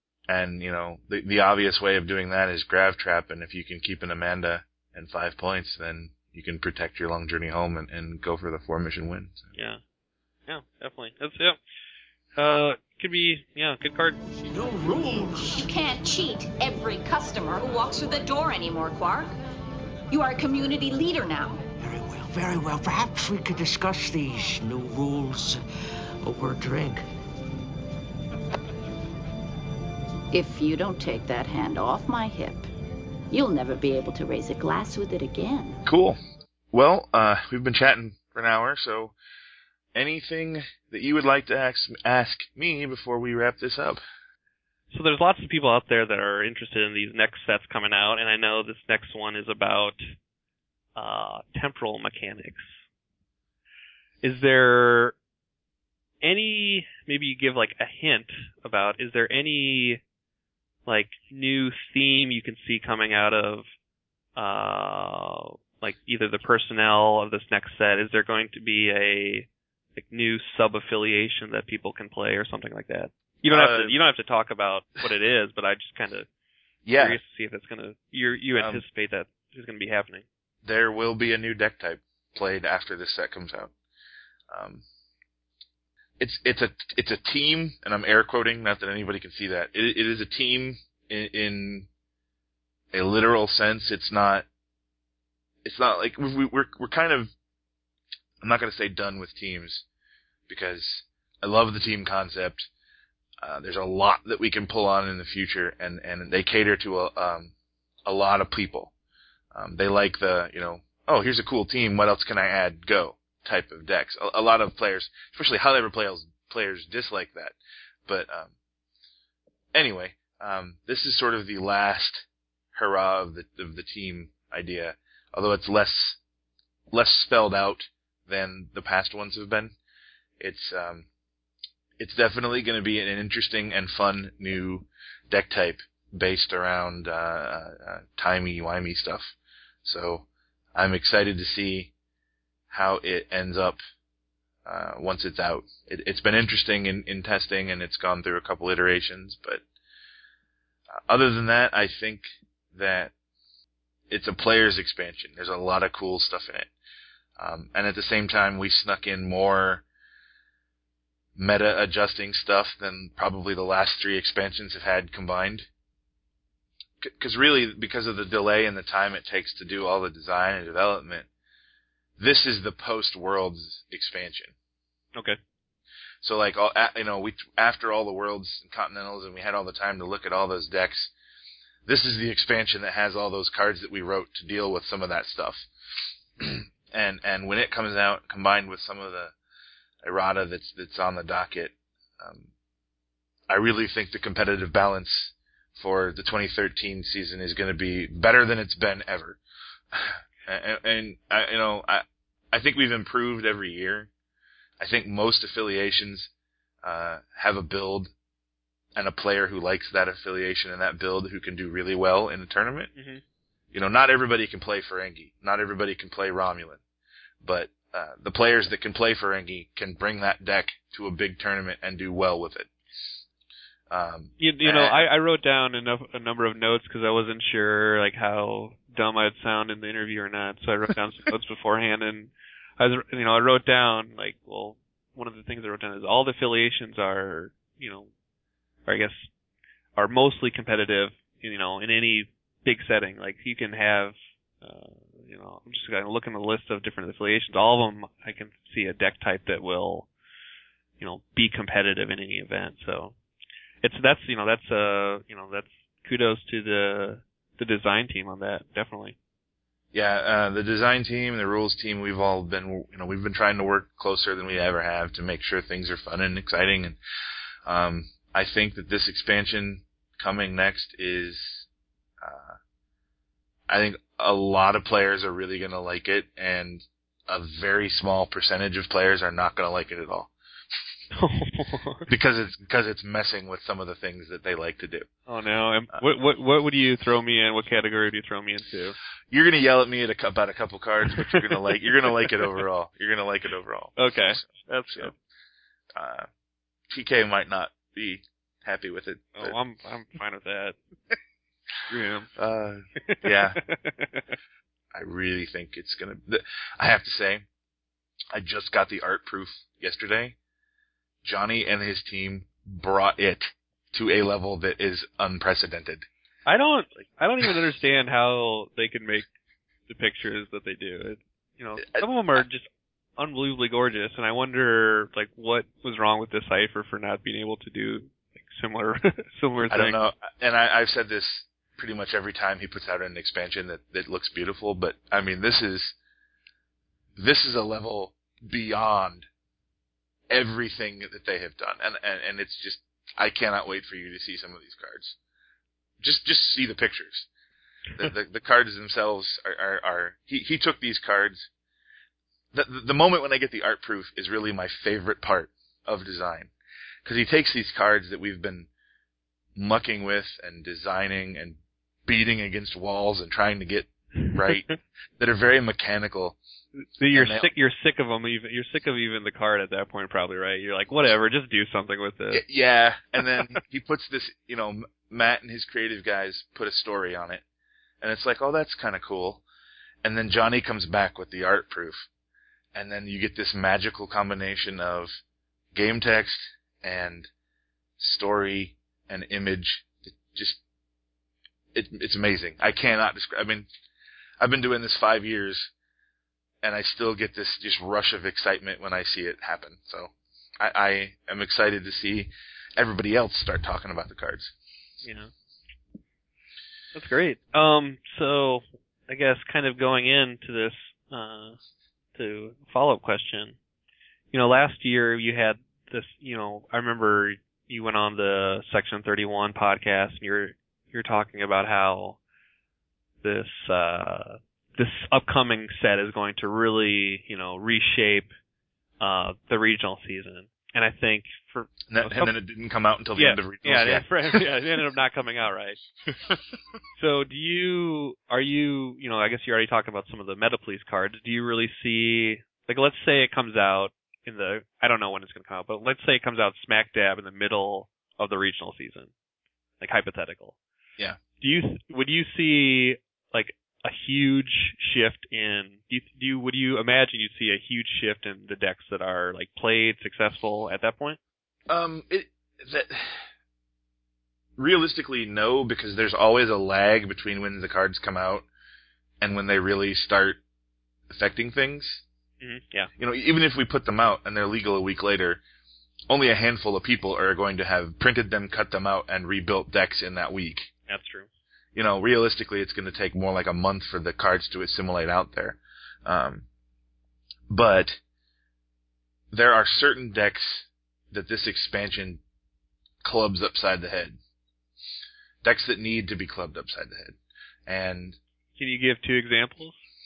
And you know the the obvious way of doing that is Grav Trap, and if you can keep an Amanda and five points, then you can protect your Long Journey Home and, and go for the four mission win. So. Yeah. Yeah, definitely. That's yeah. Uh, could be yeah, good card. No rules. You can't cheat every customer who walks through the door anymore, Quark. You are a community leader now. Very well, very well. Perhaps we could discuss these new rules over a drink. If you don't take that hand off my hip, you'll never be able to raise a glass with it again. Cool. Well, uh, we've been chatting for an hour, so anything that you would like to ask, ask me before we wrap this up? So there's lots of people out there that are interested in these next sets coming out, and I know this next one is about uh, temporal mechanics. Is there any maybe you give like a hint about is there any like new theme you can see coming out of uh like either the personnel of this next set is there going to be a like new sub affiliation that people can play or something like that you don't have Uh, to you don't have to talk about what it is but i just kind of Yeah. curious to see if it's going to you you Um, anticipate that is going to be happening There will be a new deck type played after this set comes out. Um, it's it's a it's a team, and I'm air quoting, not that anybody can see that. It, it is a team in, in a literal sense. It's not. It's not like we, we're we're kind of. I'm not going to say done with teams, because I love the team concept. Uh, there's a lot that we can pull on in the future, and and they cater to a um, a lot of people. Um, they like the you know oh here's a cool team what else can I add go type of decks. A, a lot of players, especially high level players, players dislike that. But um, anyway, um, this is sort of the last hurrah of the of the team idea, although it's less less spelled out than the past ones have been. It's um, it's definitely going to be an interesting and fun new deck type based around uh, uh, timey wimey stuff. So I'm excited to see how it ends up uh, once it's out. It, it's been interesting in, in testing, and it's gone through a couple iterations. But uh, other than that, I think that it's a player's expansion. There's a lot of cool stuff in it, um, and at the same time, we snuck in more meta adjusting stuff than probably the last three expansions have had combined. Because really, because of the delay and the time it takes to do all the design and development, this is the post Worlds expansion. okay So like all you know, we after all the Worlds and Continentals, and we had all the time to look at all those decks. This is the expansion that has all those cards that we wrote to deal with some of that stuff. and and when it comes out, combined with some of the errata that's that's on the docket, um, I really think the competitive balance for the 2013 season is going to be better than it's been ever. and, and I, you know, I I think we've improved every year. I think most affiliations uh, have a build and a player who likes that affiliation and that build who can do really well in a tournament. hmm You know, not everybody can play Ferengi. Not everybody can play Romulan. But uh, the players that can play Ferengi can bring that deck to a big tournament and do well with it. Um, You, you know, I, I wrote down enough, a number of notes because I wasn't sure like how dumb I'd sound in the interview or not. So I wrote down some notes beforehand, and I was, you know, I wrote down like, well, one of the things I wrote down is all the affiliations are, you know, or I guess are mostly competitive, you know, in any big setting. Like you can have, uh, you know, I'm just gonna look in the list of different affiliations. All of them, I can see a deck type that will, you know, be competitive in any event. So it's that's you know that's uh you know that's kudos to the the design team on that definitely. yeah, uh, the design team, the rules team, we've all been, you know, we've been trying to work closer than we ever have to make sure things are fun and exciting. And um, I think that this expansion coming next is, I think a lot of players are really going to like it, and a very small percentage of players are not going to like it at all. because it's because it's messing with some of the things that they like to do. oh no! And what what what would you throw me in? What category would you throw me into? You're gonna yell at me at a, about a couple cards, but you're gonna like you're gonna like it overall. You're gonna like it overall. Okay, So, that's so, good. uh, TK might not be happy with it. Oh, I'm I'm fine with that. Him. uh, yeah, I really think it's gonna. th- I have to say, I just got the art proof yesterday. Johnny and his team brought it to a level that is unprecedented. I don't I don't even understand how they can make the pictures that they do. It, you know, some of them are just unbelievably gorgeous, and I wonder like what was wrong with Decipher for not being able to do like similar similar things. I don't know, and I, I've said this pretty much every time he puts out an expansion that that looks beautiful. But I mean, this is this is a level beyond everything that they have done, and and, and it's just I cannot wait for you to see some of these cards. Just just see the pictures. The the, the cards themselves are, are are he he took these cards. The, the the moment when I get the art proof is really my favorite part of design because he takes these cards that we've been mucking with and designing and beating against walls and trying to get right that are very mechanical. So you're they- sick. You're sick of them. Even you're sick of even the card at that point, probably, right? You're like, whatever, just do something with it. Yeah, and then he puts this, you know, Matt and his creative guys put a story on it, and it's like, oh, that's kind of cool. And then Johnny comes back with the art proof, and then you get this magical combination of game text and story and image. It just, it, it's amazing. I cannot describe. I mean, I've been doing this five years, and I still get this just rush of excitement when I see it happen. So I, I am excited to see everybody else start talking about the cards. Yeah. That's great. Um, so I guess kind of going into this, uh, to follow up question. You know, last year you had this, you know, I remember you went on the Section 31 podcast and you're, you're talking about how this, uh, this upcoming set is going to really, you know, reshape, uh, the regional season. And I think for And, that, and then it didn't come out until the yeah, end of regionals. Yeah, yeah, yeah, it ended up not coming out right. so, do you are you you know I guess you already talked about some of the Meta Police cards. Do you really see like let's say it comes out in the I don't know when it's going to come out, but let's say it comes out smack dab in the middle of the regional season, like hypothetical. Yeah. Do you would you see like a huge shift in do you, do you would you imagine you'd see a huge shift in the decks that are like played successful at that point? Um, it that realistically no, because there's always a lag between when the cards come out and when they really start affecting things. Mm-hmm. Yeah. You know, even if we put them out and they're legal a week later, only a handful of people are going to have printed them, cut them out, and rebuilt decks in that week. That's true. You know, realistically, it's going to take more like a month for the cards to assimilate out there. Um, but there are certain decks that this expansion clubs upside the head. Decks that need to be clubbed upside the head. And Can you give two examples?